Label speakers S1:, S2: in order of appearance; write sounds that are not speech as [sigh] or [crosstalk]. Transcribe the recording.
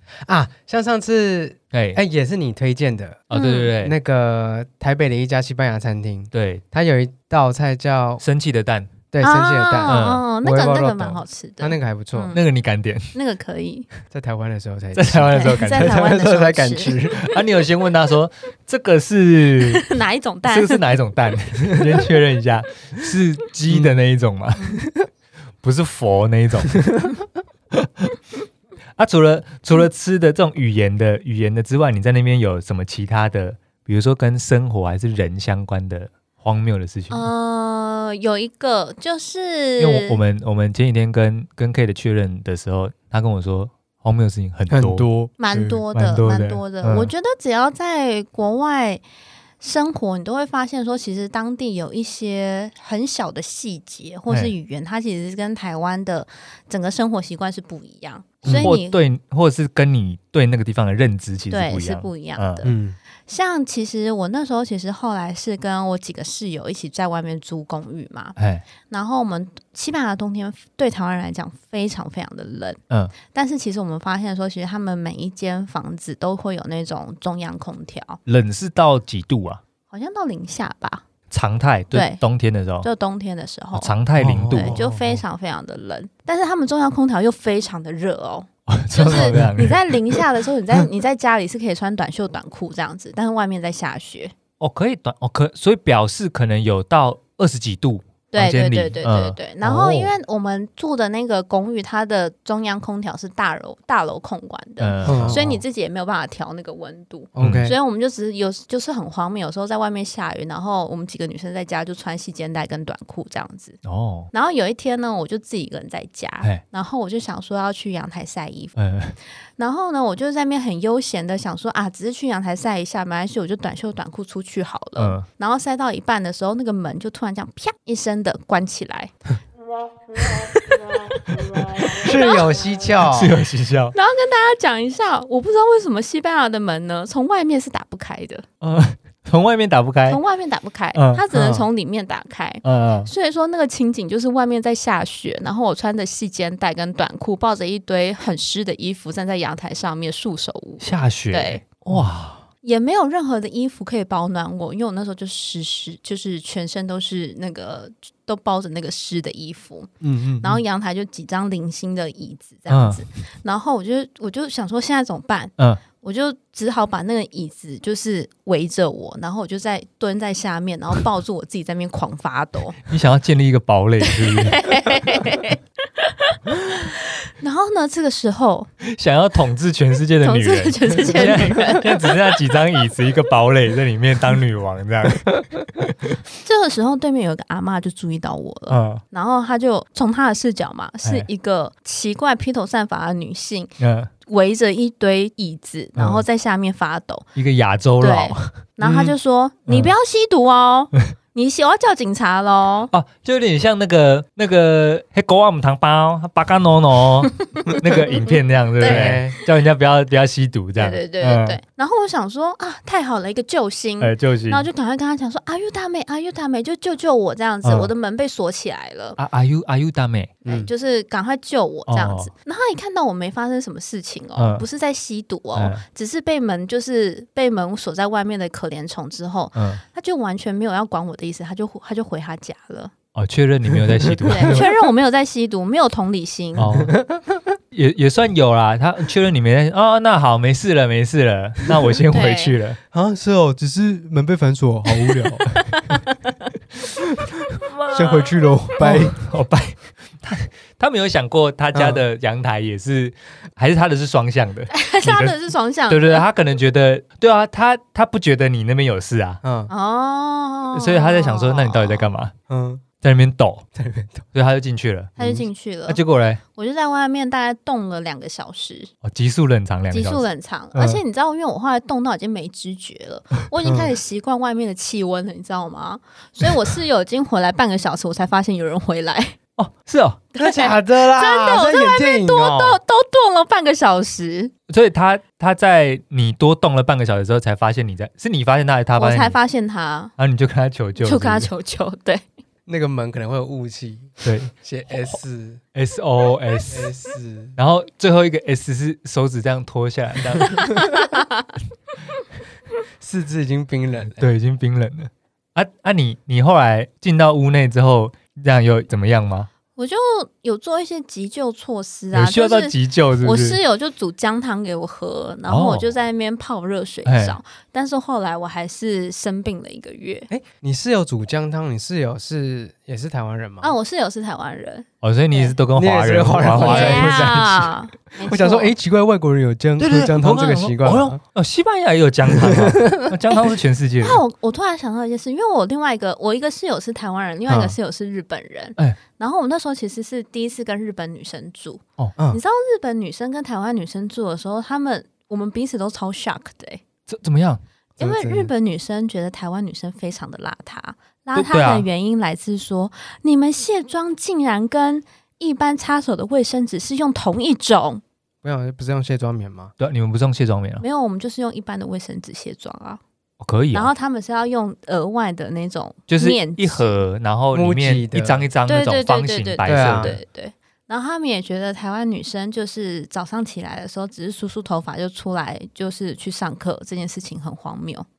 S1: 啊。像上次，
S2: 哎、
S1: 哎，也是你推荐的
S2: 哦，对对对，
S1: 那个台北的一家西班牙餐厅，
S2: 对
S1: 它有一道菜叫
S2: 生气的蛋，
S1: 对
S3: 啊
S1: 生气的蛋，
S3: 哦，哦那
S1: 嗯
S3: 个
S1: 我也不知道
S3: 那个
S1: 懂
S3: 蛮好吃的，
S1: 它那个还不错
S3: 嗯，
S2: 那个你敢点？
S3: 那个可以。
S1: 在台湾的时候才
S2: 在台湾的时候
S3: 对
S2: 敢
S3: [laughs] 在
S2: 点
S3: 台湾的时候
S1: 才敢
S3: 吃
S1: 吃。
S2: [laughs] 啊？你有先问他 [laughs] 说这个是
S3: [laughs] 哪一种
S2: 这
S3: 蛋
S2: 个？是哪一种蛋？ [laughs] 先确认一下，是鸡 [laughs]
S3: 嗯
S2: 的那一种吗？不是佛那一种。啊，那、除了除了吃的这种语言的语言的之外，你在那边有什么其他的，比如说跟生活还是人相关的荒谬的事情吗？
S3: 呃，有一个就是，
S2: 因为我我们我们前几天跟跟 K 的确认的时候，他跟我说荒谬的事情很多，
S1: 很多
S3: 蛮
S1: 对
S3: 多
S2: 蛮
S3: 的，
S2: 多的
S3: 蛮多的。
S2: 嗯
S3: 我觉得只要在国外生活，你都会发现说，其实当地有一些很小的细节或
S2: 嘿
S3: 是语言，它其实是跟台湾的整个生活习惯是不一样，所以
S2: 嗯或
S3: 你
S2: 对，或者是跟你对那个地方的认知其实
S3: 对
S2: 不一
S3: 是
S2: 样，
S3: 不一样
S2: 嗯
S3: 的。
S1: 嗯
S3: 像其实我那时候其实后来是跟我几个室友一起在外面租公寓嘛，
S2: 哎，
S3: 然后我们西班牙的冬天对台湾人来讲非常非常的冷，
S2: 嗯，
S3: 但是其实我们发现说，其实他们每一间房子都会有那种中央空调，
S2: 冷是到几度啊？
S3: 好像到零下吧，
S2: 常态对
S3: 对
S2: 冬天的时候，
S3: 就冬天的时候
S2: 哦，常态零度，
S3: 对，就非常非常的冷，但是他们中央空调又非常的热哦，
S2: 就
S3: 就是
S2: 这样
S3: 你在零下的时候，你在你在家里是可以穿短袖短裤这样子，但是外面在下雪，
S2: 哦，可以短哦，可所以表示可能有到二十几度，
S3: 对
S2: 房
S3: 对
S2: 间里
S3: 对对对
S2: 嗯
S3: 对。然后因
S2: 哦
S3: 为我们住的那个公寓，它的中央空调是大楼大楼控管的，
S2: 嗯，
S1: 嗯
S3: 所以你自己也没有办法调那个温度。 [laughs]
S1: ，OK，
S3: 所以我们就只是有就是很荒谬，有时候在外面下雨，然后我们几个女生在家就穿细肩带跟短裤这样子。
S2: 哦，
S3: 然后有一天呢，我就自己一个人在家
S2: 嘿，
S3: 然后我就想说要去阳台晒衣服，
S2: 嗯，
S3: 然后呢，我就在那边很悠闲的想说啊，只是去阳台晒一下，没关系，我就短袖短裤出去好了。
S2: 嗯
S3: 然后塞到一半的时候，那个门就突然这样啪一声的关起来，
S1: 是有蹊跷，
S2: [laughs] 是有蹊跷，
S3: 然后跟大家讲一下，我不知道为什么西班牙的门呢，从外面是打不开的，
S2: 嗯，从外面打不开，
S3: 从外面打不开，
S2: 哎嗯
S3: 它只能从里面打开。
S2: 嗯，嗯
S3: 所以说那个情景就是外面在下雪，然后我穿着细肩带跟短裤，抱着一堆很湿的衣服站在阳台上面束手无策，
S2: 下雪，
S3: 对，
S2: 哇，
S3: 也没有任何的衣服可以保暖我，因为我那时候就湿湿，就是全身都是那个都包着那个湿的衣服。
S1: 嗯嗯，
S3: 然后阳台就几张零星的椅子这样子，然后我就我就想说现在怎么办？
S2: 嗯
S3: 我就只好把那个椅子就是围着我，然后我就在蹲在下面，然后抱住我自己在那边狂发抖。
S2: [laughs] 你想要建立一个堡垒，是
S3: [laughs]
S2: 不是？
S3: 然后呢，这个时候
S2: 想要统治全世界的
S3: 统
S2: 女
S3: 治
S2: 人，
S3: 全世界的女
S2: [laughs]
S3: 人
S2: 现在只剩下几张椅子，一个堡垒在里面当女王
S3: [laughs]
S2: 这样，
S3: 这个时候对面有一个阿嬷就注意到我了，
S2: 嗯
S3: 然后她就从她的视角嘛，是
S2: 哎
S3: 一个奇怪披头散发的女性
S2: 嗯，
S3: 围着一堆椅子，然后在下面发抖，
S2: 一个亚洲
S3: 对
S2: [laughs] 佬，
S3: 然后她就说：“
S2: 嗯
S3: 你不要吸毒
S2: [laughs]
S3: 哦，你吸我要叫警察喽。”
S2: 哦，就有点像那个那个黑狗碗糖包巴嘎诺诺
S3: [laughs]
S2: 那个影片那样，对不对
S1: 对？
S2: 叫人家不要不要吸毒这
S3: 对
S2: 样，
S3: 对对对
S2: 嗯
S3: 对。然后我想说啊，太好了，一个救星。
S2: 哎，就是
S3: 然后就赶快跟她讲说：“阿尤大美，阿尤大美，就救救我这样子，
S2: 嗯
S3: 我的门被锁起来了。”
S2: 啊，Are you Are you 大妹？
S3: 哎，
S1: 嗯
S3: 就是赶快救我这样子。
S2: 哦
S3: 然后一看到我没发生什么事情哦，
S2: 嗯
S3: 不是在吸毒哦，
S2: 嗯
S3: 只是被门就是被门锁在外面的可怜虫之后，
S2: 嗯，
S3: 他就完全没有要管我的意思，他就他就回他家了，
S2: 哦，确认你没有在吸毒，[laughs]
S3: [laughs] 对，确认我没有在吸毒，没有同理心。
S2: 哦，也也算有啦。他确认你没在，哦，那好，没事了，没事了，那我先回去
S3: [laughs]
S2: 了。
S1: 啊是哦，只是门被反锁，好无聊， [laughs] 先回去喽，
S3: [laughs]
S1: 拜。
S2: 哦，拜。他他没有想过他家的阳台也是，还是他的是双向的，
S3: 但是他的是双向
S2: 对对对，他可能觉得，对啊，他他不觉得你那边有事啊，
S1: 嗯
S3: 哦，
S2: 所以他在想说，那你到底在干嘛？
S1: 嗯，
S2: 在那边抖，
S1: 在那边等。
S2: 所以他就进去了。
S3: 他就进去了
S2: 嗯那、，结果嘞，
S3: 我就在外面大概冻了两个小时，
S2: 哦，急速冷藏两个
S3: 急
S2: 小
S3: 速
S2: 时，
S3: 冷藏。
S2: 嗯嗯
S3: 而且你知道，因为我后来冻到已经没知觉了，我已经开始习惯外面的气温了，你知道吗？所以我室友已经回来半个小时，我才发现有人回来，
S2: 哦，是哦，
S1: 真的假的啦？
S3: 真的我
S1: 在演电影
S3: 都
S1: 哦。
S3: [laughs] 都冻了半个小时，
S2: 所以他他在你多动了半个小时之后，才发现你在，是你发现他，还是他发
S3: 我
S2: 现你？
S3: 才发现他，
S2: 然后你就跟他求救，
S3: 就跟他
S2: 是
S3: 求救，对。
S1: 那个门可能会有雾气，
S2: 不是，
S1: 写 S
S2: 对，SOS，
S1: S，
S2: 然后最后一个 S 是手指这样脱下来，这
S3: [laughs]
S2: 样
S1: 四肢已经冰冷了。
S2: 对，已经冰冷了。啊啊你，你后来进到屋内之后，这样又怎么样吗？
S3: 我就有做一些急救措施
S2: 有
S3: 啊，
S2: 需要到
S3: 就是
S2: 急救是
S3: 我
S2: 不是？哦
S3: 室友就煮姜汤给我喝，然后我就在那边泡热水澡。但是后来我还是生病了一个月，
S1: 哎，你室友煮姜汤，你室友是也是台湾人吗？
S3: 啊，我室友是台湾人，
S2: 哦，所以你也是都跟
S1: 你也
S2: 华
S1: 是
S2: 人、
S1: 华人
S2: 华
S1: 人
S2: 人
S1: 不
S2: 混
S1: 是
S2: 在一起。
S3: Yeah，没
S1: 我想
S3: 错
S1: 说，哎，奇怪，外国人有姜
S2: 对
S1: 喝
S2: 对，
S1: 姜汤这个习惯啊
S2: 我刚
S1: 吗
S2: 刚，哦，西班牙也有姜汤啊，那姜汤是全世
S3: [laughs]
S2: 界的。
S3: 那我我突然想到一件事，因为我另外一个我一个室友是台湾人，另外一个
S2: 嗯
S3: 室友是日本人。
S2: 哎
S3: 然后我们那时候其实是第一次跟日本女生住。
S2: 哦
S1: 嗯
S3: 你知道日本女生跟台湾女生住的时候，她们我们彼此都超 shock 的、欸，
S2: 怎怎么样？
S3: 因为
S1: 真的
S3: 日本女生觉得台湾女生非常的邋遢，邋
S2: 对
S3: 遢
S2: 对啊
S3: 的原因来自说、你们卸妆竟然跟一般擦手的卫生纸是用同一种，
S1: 不想不是用卸妆棉吗？
S2: 对啊，你们不是用卸妆棉啊？
S3: 没有，我们就是用一般的卫生纸卸妆啊，
S2: 哦可以
S3: 然
S2: 啊，
S3: 后他们是要用额外的那种
S2: 就是
S3: 面
S2: 一
S3: 纸
S2: 盒，然后里面
S1: 木质的
S2: 一张一张那
S3: 对
S2: 种
S3: 对对
S2: 方
S3: 对
S2: 形
S3: 对
S2: 白
S1: 对啊
S2: 色的，
S3: 对对。然后他们也觉得台湾女生就是早上起来的时候只是梳梳头发就出来，就是去上课这件事情很荒谬。